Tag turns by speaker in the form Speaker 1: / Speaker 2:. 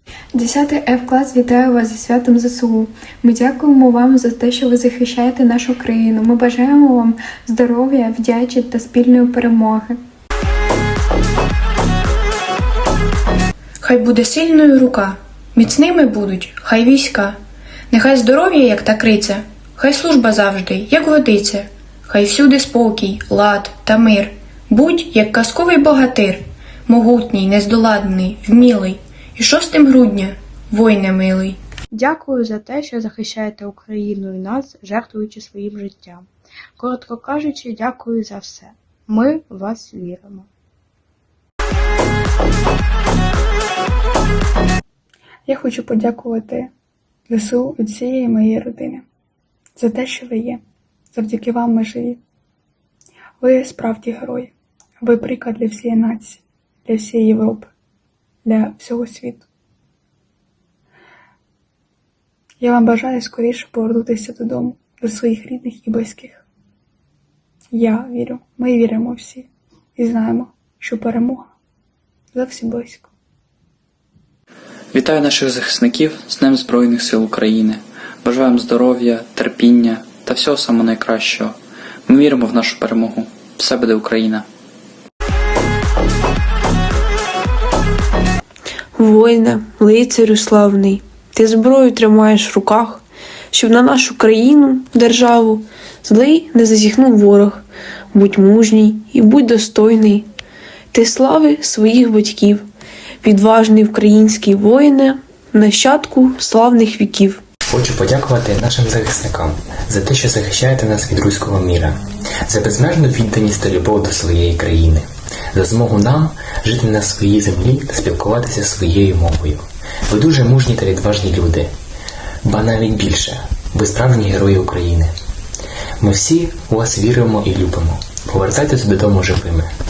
Speaker 1: 10 F клас вітаю вас зі святом ЗСУ. Ми дякуємо вам за те, що ви захищаєте нашу країну. Ми бажаємо вам здоров'я, вдячі та спільної перемоги.
Speaker 2: Хай буде сильною рука, міцними будуть, хай війська. Нехай здоров'я, як та криця, хай служба завжди, як годиться, хай всюди спокій, лад та мир. Будь як казковий богатир, могутній, нездоладний, вмілий, і 6 грудня, воїне милий.
Speaker 3: Дякую за те, що захищаєте Україну і нас, жертвуючи своїм життям. Коротко кажучи, дякую за все. Ми в вас віримо.
Speaker 4: Я хочу подякувати ЗСУ від всієї моєї родини за те, що ви є. Завдяки вам ми живі. Ви справді герої. Ви приклад для всієї нації, для всієї Європи, для всього світу. Я вам бажаю скоріше повернутися додому, до своїх рідних і близьких. Я вірю, ми віримо всі і знаємо, що перемога зовсім близько.
Speaker 5: Вітаю наших захисників з Днем Збройних сил України. Бажаємо здоров'я, терпіння та всього самого найкращого. Ми віримо в нашу перемогу. Все буде Україна!
Speaker 6: Воїне, лицарю славний, ти зброю тримаєш в руках, щоб на нашу країну, державу, злий не зазіхнув ворог. Будь мужній і будь достойний. Ти слави своїх батьків, відважний український воїне, нащадку славних віків.
Speaker 7: Хочу подякувати нашим захисникам за те, що захищаєте нас від руського міра, за безмежну відданість та любов до своєї країни, за змогу нам жити на своїй землі та спілкуватися своєю мовою. Ви дуже мужні та відважні люди, ба навіть більше, ви справжні герої України. Ми всі у вас віримо і любимо. Повертайтеся додому живими.